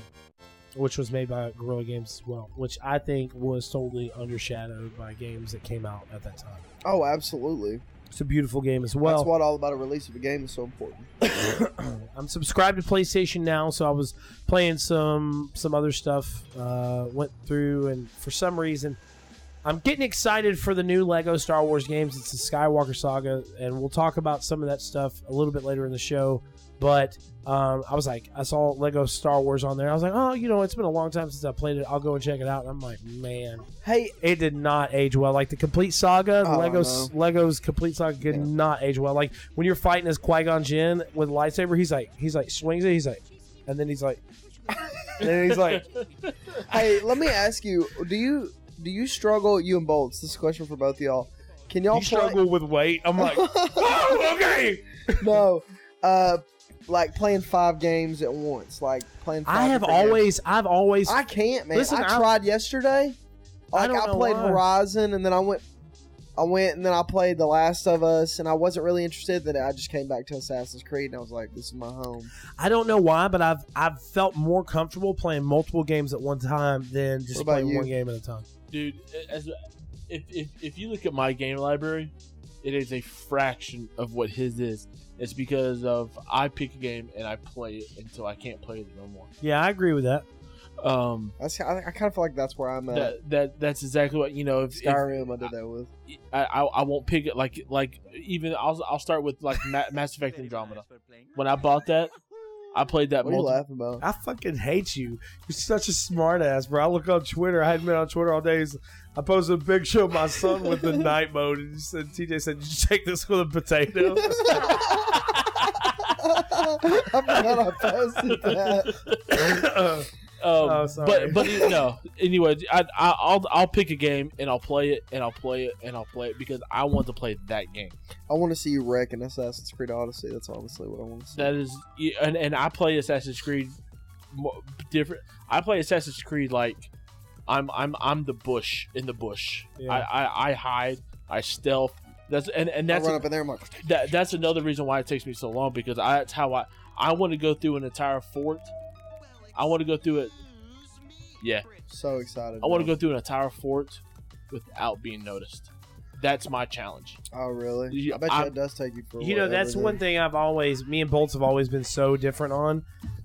which was made by Guerrilla Games as well, which I think was totally undershadowed by games that came out at that time. Oh, absolutely. It's a beautiful game as well. That's what all about a release of a game is so important. I'm subscribed to PlayStation now, so I was playing some some other stuff. Uh, went through, and for some reason, I'm getting excited for the new Lego Star Wars games. It's the Skywalker Saga, and we'll talk about some of that stuff a little bit later in the show. But um, I was like, I saw Lego Star Wars on there. I was like, oh, you know, it's been a long time since I played it. I'll go and check it out. And I'm like, man, Hey, it did not age well. Like the complete saga, Oh, Legos Legos complete saga did Yeah. not age well. Like when you're fighting as Qui Gon Jinn with a lightsaber, he's like he's like swings it, he's like, and then he's like, and then he's like, hey, let me ask you: Do you do you struggle? You and Bolts. This is a question for both of y'all. Can y'all you struggle with weight. I'm like, play? oh, okay. no, uh, like playing five games at once. Like playing. Five I have different games. always, I've always, I can't, man. Listen, I I- tried yesterday. I Like don't I, know played why. Horizon, and then I went, I went, and then I played The Last of Us, and I wasn't really interested. Then I just came back to Assassin's Creed, and I was like, "This is my home." I don't know why, but I've I've felt more comfortable playing multiple games at one time than just What about playing you? one game at a time. Dude, as, if, if, if you look at my game library, it is a fraction of what his is. It's because of I pick a game and I play it until I can't play it no more. Yeah, I agree with that. Um, That's I, I kind of feel like that's where I'm at. that, that that's exactly what you know. If, if Skyrim, I did that with. I, I I won't pick it like like even I'll I'll start with like Ma- Mass Effect Andromeda. When I bought that, I played that What are you multiple laughing about? I fucking hate you. You're such a smartass, bro. I look on Twitter. I hadn't been on Twitter all day. I posted a picture of my son with the night mode, and he said, TJ said, "Did you take this with a potato?" I forgot I posted that. Um, Oh, sorry. But but it- no. Anyway, I, I I'll I'll pick a game and I'll play it and I'll play it and I'll play it because I want to play that game. I want to see you wreck in Assassin's Creed Odyssey. That's honestly what I want to see. That is and and I play Assassin's Creed mo- different. I play Assassin's Creed like I'm I'm I'm the bush in the bush. Yeah. I, I I hide. I stealth. That's and and I that's run up in there. I'm like, that that's another reason why it takes me so long because I, that's how I I want to go through an entire fort. I want to go through it. Yeah, so excited. I want to bro. go through an entire fort without being noticed. That's my challenge. Oh, really? You- I bet I- you that does take you for. you know, that's whatever, one dude. thing I've always, me and Bolts have always been so different on.